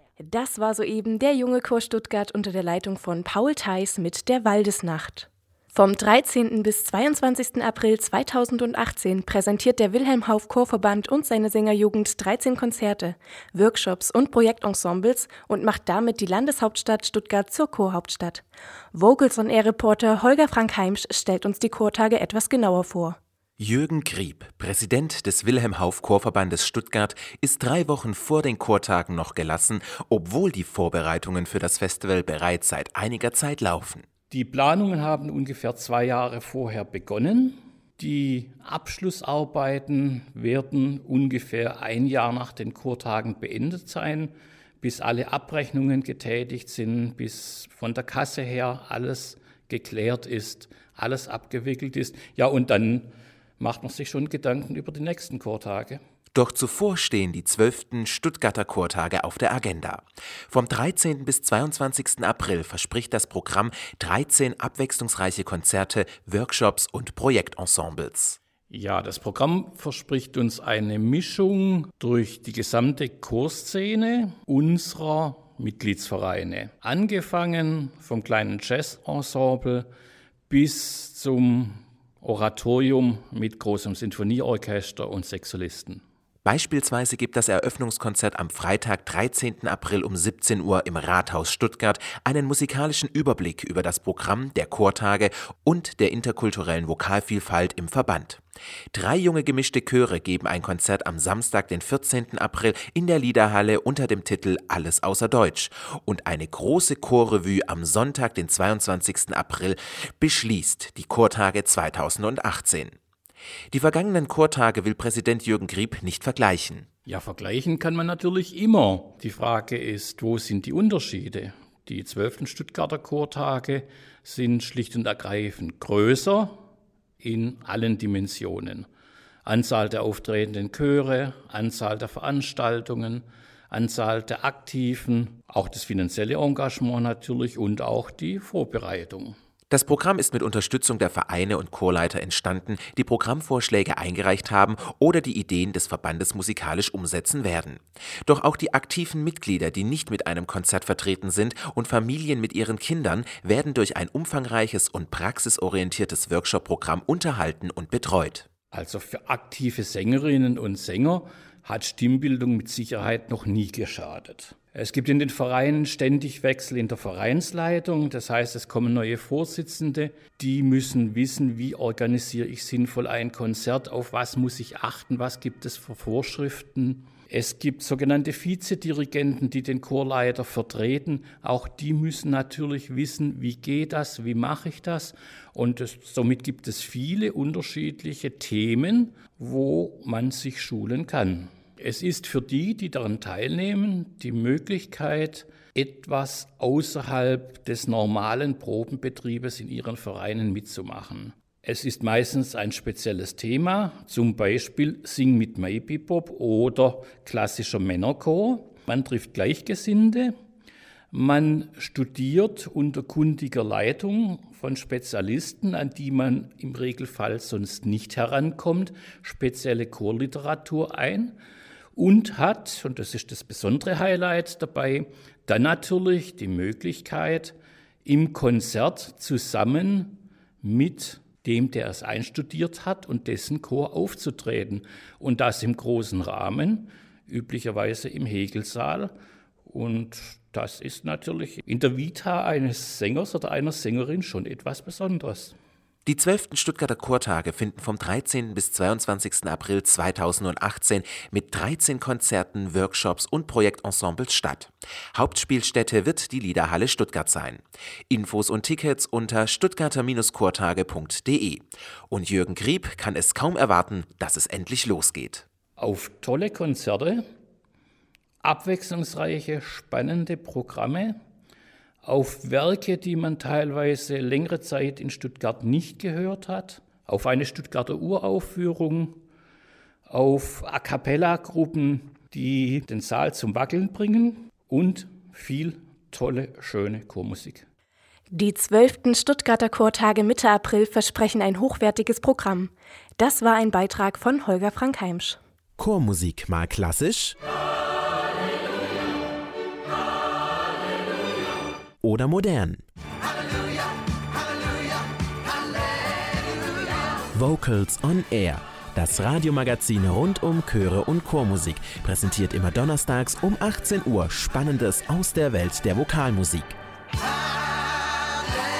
Das war soeben der junge Chor Stuttgart unter der Leitung von Paul Theis mit der Waldesnacht. Vom 13. bis 22. April 2018 präsentiert der Wilhelm Hauff Chorverband und seine Sängerjugend 13 Konzerte, Workshops und Projektensembles und macht damit die Landeshauptstadt Stuttgart zur Chorhauptstadt. Vocals on Air Reporter Holger Frank Heimsch stellt uns die Chortage etwas genauer vor. Jürgen Grieb, Präsident des Wilhelm Hauff Chorverbandes Stuttgart, ist drei Wochen vor den Chortagen noch gelassen, obwohl die Vorbereitungen für das Festival bereits seit einiger Zeit laufen. Die Planungen haben ungefähr zwei Jahre vorher begonnen. Die Abschlussarbeiten werden ungefähr ein Jahr nach den Chortagen beendet sein, bis alle Abrechnungen getätigt sind, bis von der Kasse her alles geklärt ist, alles abgewickelt ist. Ja, und dann macht man sich schon Gedanken über die nächsten Chortage. Doch zuvor stehen die zwölften Stuttgarter Chortage auf der Agenda. Vom 13. bis 22. April verspricht das Programm 13 abwechslungsreiche Konzerte, Workshops und Projektensembles. Ja, das Programm verspricht uns eine Mischung durch die gesamte Chorszene unserer Mitgliedsvereine. Angefangen vom kleinen Jazzensemble bis zum Oratorium mit großem Sinfonieorchester und Sexolisten. Beispielsweise gibt das Eröffnungskonzert am Freitag, 13. April um 17 Uhr im Rathaus Stuttgart einen musikalischen Überblick über das Programm der Chortage und der interkulturellen Vokalvielfalt im Verband. Drei junge gemischte Chöre geben ein Konzert am Samstag, den 14. April in der Liederhalle unter dem Titel Alles außer Deutsch und eine große Chorrevue am Sonntag, den 22. April beschließt die Chortage 2018. Die vergangenen Chortage will Präsident Jürgen Grieb nicht vergleichen. Ja, vergleichen kann man natürlich immer. Die Frage ist, wo sind die Unterschiede? Die zwölften Stuttgarter Chortage sind schlicht und ergreifend größer in allen Dimensionen. Anzahl der auftretenden Chöre, Anzahl der Veranstaltungen, Anzahl der Aktiven, auch das finanzielle Engagement natürlich und auch die Vorbereitung. Das Programm ist mit Unterstützung der Vereine und Chorleiter entstanden, die Programmvorschläge eingereicht haben oder die Ideen des Verbandes musikalisch umsetzen werden. Doch auch die aktiven Mitglieder, die nicht mit einem Konzert vertreten sind und Familien mit ihren Kindern, werden durch ein umfangreiches und praxisorientiertes Workshop-Programm unterhalten und betreut. Also für aktive Sängerinnen und Sänger hat Stimmbildung mit Sicherheit noch nie geschadet. Es gibt in den Vereinen ständig Wechsel in der Vereinsleitung. Das heißt, es kommen neue Vorsitzende. Die müssen wissen, wie organisiere ich sinnvoll ein Konzert, auf was muss ich achten, was gibt es für Vorschriften. Es gibt sogenannte Vizedirigenten, die den Chorleiter vertreten. Auch die müssen natürlich wissen, wie geht das, wie mache ich das. Und es, somit gibt es viele unterschiedliche Themen, wo man sich schulen kann. Es ist für die, die daran teilnehmen, die Möglichkeit, etwas außerhalb des normalen Probenbetriebes in ihren Vereinen mitzumachen. Es ist meistens ein spezielles Thema, zum Beispiel Sing mit Maybe Bob oder klassischer Männerchor. Man trifft Gleichgesinnte, man studiert unter kundiger Leitung von Spezialisten, an die man im Regelfall sonst nicht herankommt, spezielle Chorliteratur ein und hat, und das ist das besondere Highlight dabei, dann natürlich die Möglichkeit, im Konzert zusammen mit dem, der es einstudiert hat und dessen Chor aufzutreten. Und das im großen Rahmen, üblicherweise im Hegelsaal. Und das ist natürlich in der Vita eines Sängers oder einer Sängerin schon etwas Besonderes. Die zwölften Stuttgarter Chortage finden vom 13. bis 22. April 2018 mit 13 Konzerten, Workshops und Projektensembles statt. Hauptspielstätte wird die Liederhalle Stuttgart sein. Infos und Tickets unter stuttgarter-chortage.de. Und Jürgen Grieb kann es kaum erwarten, dass es endlich losgeht. Auf tolle Konzerte, abwechslungsreiche, spannende Programme auf Werke, die man teilweise längere Zeit in Stuttgart nicht gehört hat, auf eine Stuttgarter Uraufführung, auf A cappella-Gruppen, die den Saal zum Wackeln bringen und viel tolle, schöne Chormusik. Die zwölften Stuttgarter Chortage Mitte April versprechen ein hochwertiges Programm. Das war ein Beitrag von Holger Frank Heimsch. Chormusik mal klassisch? Oder modern? Vocals on Air. Das Radiomagazin rund um Chöre und Chormusik präsentiert immer donnerstags um 18 Uhr Spannendes aus der Welt der Vokalmusik.